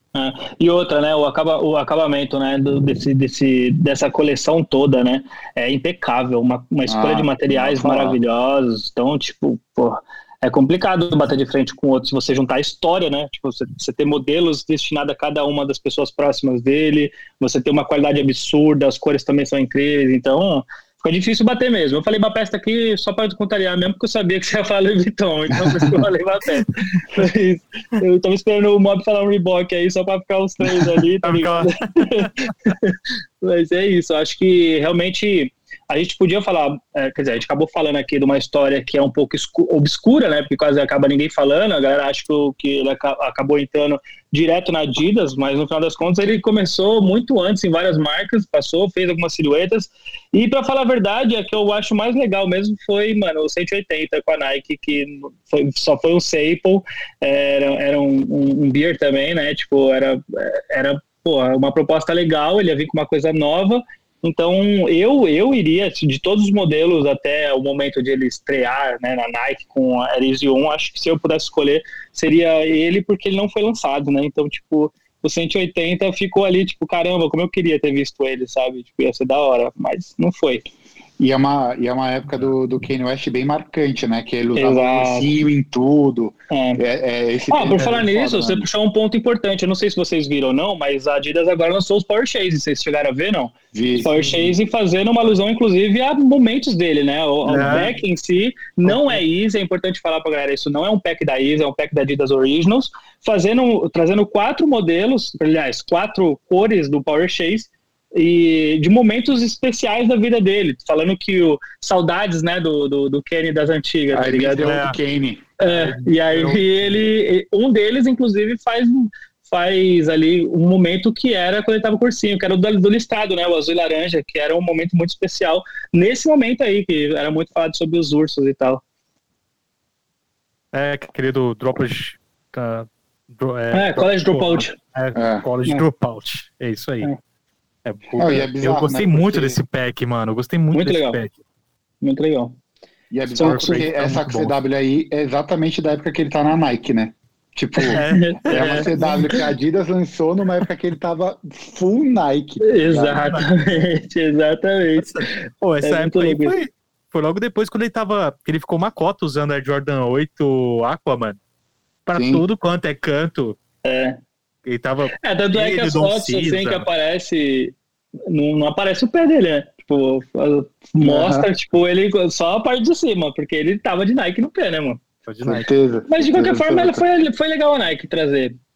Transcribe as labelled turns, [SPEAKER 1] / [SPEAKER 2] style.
[SPEAKER 1] É. E outra, né, o, acaba, o acabamento, né, do, desse, desse, dessa coleção toda, né, é impecável, uma, uma escolha ah, de materiais maravilhosos, então, tipo, porra, é complicado bater de frente com outros se você juntar a história, né? Tipo, você, você ter modelos destinados a cada uma das pessoas próximas dele, você ter uma qualidade absurda, as cores também são incríveis, então fica difícil bater mesmo. Eu falei Bapesta aqui só para contrariar mesmo, porque eu sabia que você ia falar Louis Vuitton, então por isso que eu falei Bapesta. eu tava esperando o Mob falar um Reebok aí só para ficar os três ali. Tá Mas é isso, acho que realmente a gente podia falar, é, quer dizer, a gente acabou falando aqui de uma história que é um pouco obscura, né? Porque quase acaba ninguém falando, a galera acha que ele acabou entrando direto na Adidas, mas no final das contas ele começou muito antes em várias marcas, passou, fez algumas silhuetas. E para falar a verdade, a que eu acho mais legal mesmo foi, mano, o 180 com a Nike, que foi, só foi um staple, era, era um, um, um beer também, né? Tipo, era, era pô, uma proposta legal, ele ia vir com uma coisa nova então, eu, eu iria, de todos os modelos até o momento de ele estrear né, na Nike com a Air 1, acho que se eu pudesse escolher, seria ele, porque ele não foi lançado, né? Então, tipo, o 180 ficou ali, tipo, caramba, como eu queria ter visto ele, sabe? Tipo, ia ser da hora, mas não foi.
[SPEAKER 2] E é uma, e é uma época do, do Kanye West bem marcante, né? Que ele usava ursinho em tudo.
[SPEAKER 1] É. É, é ah, por falar nisso, foda, você né? puxou um ponto importante. Eu não sei se vocês viram ou não, mas a Adidas agora lançou os Power Chase. Vocês chegaram a ver, não?
[SPEAKER 2] Vi.
[SPEAKER 1] Power Chase fazendo uma alusão, inclusive, a momentos dele, né? O, o é. pack em si não é Easy, é importante falar pra galera, isso não é um pack da Easy, é um pack da Adidas Originals, fazendo, trazendo quatro modelos, aliás, quatro cores do Power Chase, e de momentos especiais da vida dele, falando que o saudades, né, do, do, do Kenny das antigas, tá ligado?
[SPEAKER 2] É. do Kenny.
[SPEAKER 1] É, e aí ele, um deles, inclusive, faz faz ali um momento que era quando ele tava cursinho, que era o do, do listado, né, o azul e laranja, que era um momento muito especial nesse momento aí, que era muito falado sobre os ursos e tal.
[SPEAKER 3] É, querido Droplage...
[SPEAKER 1] Uh, é, é, College Dropout.
[SPEAKER 3] É, é. College é. Dropout, é isso aí. É. É, puta, é bizarro, eu gostei né? muito porque... desse pack, mano. Eu gostei muito, muito desse
[SPEAKER 1] legal.
[SPEAKER 3] pack.
[SPEAKER 1] Muito legal.
[SPEAKER 2] E é bizarro porque essa CW aí é exatamente da época que ele tá na Nike, né? Tipo, é, é uma CW que a Adidas lançou numa época que ele tava full Nike.
[SPEAKER 1] Exatamente, exatamente.
[SPEAKER 3] Pô, essa é época aí foi, foi, logo depois quando ele tava. ele ficou uma cota usando a Jordan 8 Aquaman. Pra Sim. tudo quanto é canto.
[SPEAKER 1] É.
[SPEAKER 3] Ele tava.
[SPEAKER 1] É, tanto é que as fotos assim que aparece. Não, não aparece o pé dele, né? Tipo, mostra, uhum. tipo, ele só a parte de cima, porque ele tava de Nike no pé, né, mano?
[SPEAKER 2] De certeza.
[SPEAKER 1] Mas de qualquer forma, ela foi, foi legal a Nike trazer.